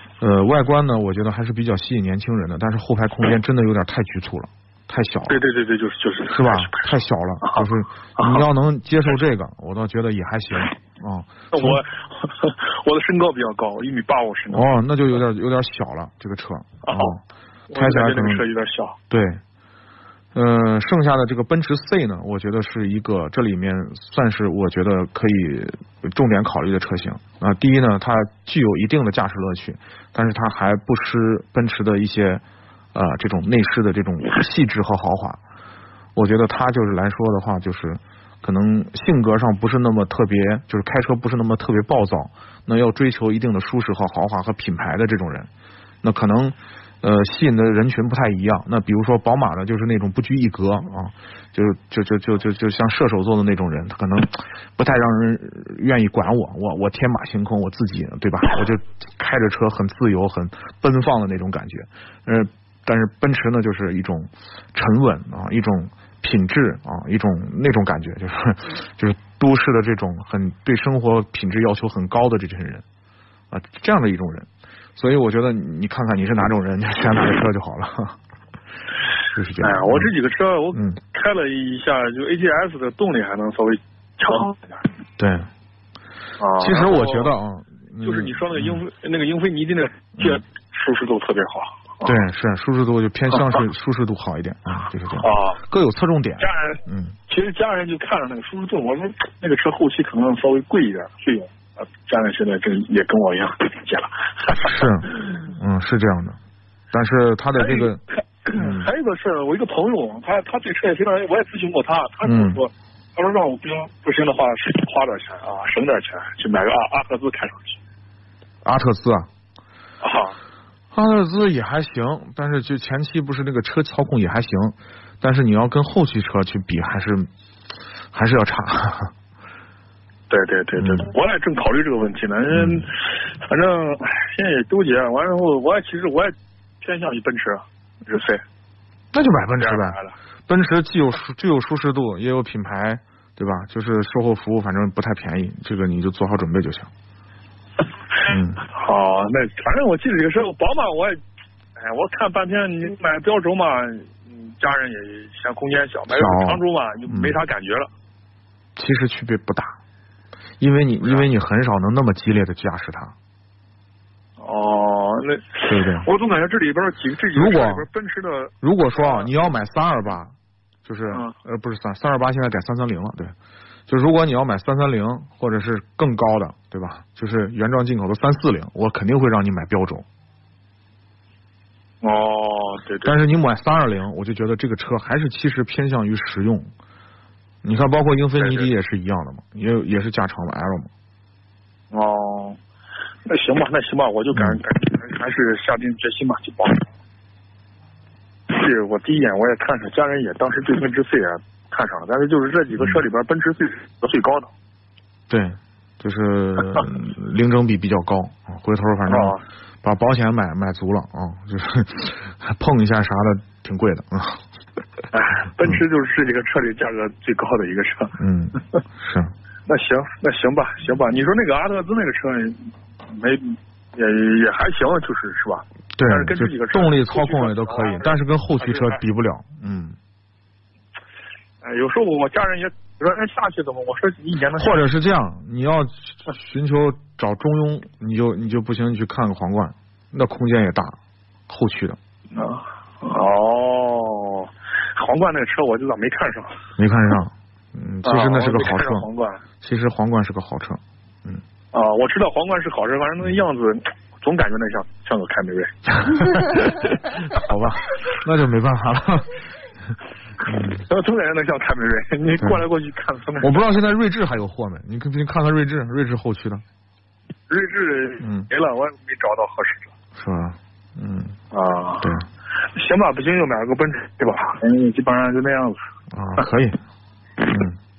呃，外观呢，我觉得还是比较吸引年轻人的，但是后排空间真的有点太局促了，太小了。嗯对对对对，就是就是啊是吧？太小了，就是你要能接受这个，我倒觉得也还行啊。哎那 我我的身高比较高，一米八五身高，哦，那就有点有点小了，这个车啊哦，我开感起来觉可那个能车有点小。对，呃，剩下的这个奔驰 C 呢，我觉得是一个这里面算是我觉得可以重点考虑的车型啊、第一呢，它具有一定的驾驶乐趣，但是它还不失奔驰的一些呃这种内饰的这种细致和豪华。我觉得它就是来说的话，就是可能性格上不是那么特别，就是开车不是那么特别暴躁，那要追求一定的舒适和豪华和品牌的这种人，那可能呃吸引的人群不太一样。那比如说宝马呢，就是那种不拘一格啊，就是就就就就就像射手座的那种人，他可能不太让人愿意管我，我我天马行空，我自己对吧？我就开着车很自由、很奔放的那种感觉。呃，但是奔驰呢，就是一种沉稳啊，一种品质啊，一种那种感觉，就是就是都市的这种很对生活品质要求很高的这群人啊，这样的一种人。所以我觉得你你看看你是哪种人，你选哪个车就好了。就是这哎样。呀，我这几个车我嗯开了一下，就 ATS 的动力还能稍微强哦一点。对，啊，其实然后我觉得啊，就是你说那个嗯英菲、那个英菲尼迪那个这舒适度特别好。啊对，是舒适度就偏向是舒适度好一点啊，就是这样，啊，各有侧重点。家人嗯，其实家人就看着那个舒适度，我说那个车后期可能稍微贵一点费用。啊，家人现在跟也跟我一样理解了。是，嗯，是这样的。但是它的这个，嗯还有一个事儿，我一个朋友，他他对车也非常，我也咨询过他，他跟我嗯说，他说让我不行不行的话，是花点钱啊，省点钱去买个阿阿特兹开上去阿特兹啊，啊。阿特兹也还行，但是就前期不是那个车操控也还行，但是你要跟后期车去比，还是还是要差。 对对对对，对嗯我也正考虑这个问题呢。嗯，反正唉现在也纠结。啊完了后，我也其实我也偏向于奔驰，啊日 C 那就买奔驰这样呗来。了。奔驰既有舒具有舒适度，也有品牌，对吧？就是售后服务，反正不太便宜，这个你就做好准备就行。嗯，好，那反正我记得这个车，宝马我也，哎，我看半天你买标轴嘛，嗯家人也嫌空间小，买个小嗯长途嘛就没啥感觉了。其实区别不大，因为你因为你很少能那么激烈的驾驶它。哦，那对不对我总感觉这里边儿几这几个如车果里边儿奔驰的如果说啊，你要买三二八，就是、嗯呃不是三三二八，现在改三三零了，对。就如果你要买三三零或者是更高的，对吧？就是原装进口的三四零，我肯定会让你买标准。哦，对对但是你买三二零，我就觉得这个车还是其实偏向于实用。你看，包括英菲尼对对迪也是一样的嘛，也有也是加长的 L 嘛。哦，那行吧，那行吧，我就感嗯感还是下定决心吧，去保养。是我第一眼我也看上，家人也当时对奔驰 C 也看上了，但是就是这几个车里嗯边，奔驰 C 是最高的。对，就是 零整比比较高。啊回头反正哦把保险买买足了啊，就是 碰一下啥的挺贵的啊。哎，奔驰就是这几个车里价格最高的一个车。嗯， 是。那行，那行吧，行吧。你说那个阿特兹那个车没也也还行，就是是吧？对但是，跟就这几个车动力操控也都可后驱以车，但是跟后驱车还是比不了。嗯，哎，有时候我家人也说哎下去怎么？我说一年能下或者是这样，你要寻求找中庸，你就你就不行，你去看个皇冠，那空间也大，后驱的啊，哦，皇冠那个车我就咋没看上？没看上。嗯，其实那是个好啊我没看车上，皇冠其实皇冠是个好 车。啊，我知道皇冠是好车，反正那个样子总感觉那像像个凯美瑞。好吧，那就没办法了。呃总感觉那像凯美瑞，你过来过去看，总感觉我不知道现在锐志还有货没，你可你看看锐志，锐志后驱的，锐志嗯没了，我也没找到合适的是吧？嗯，啊。对行吧，不行就买个奔驰对吧？嗯，基本上就那样子。啊，可以。嗯，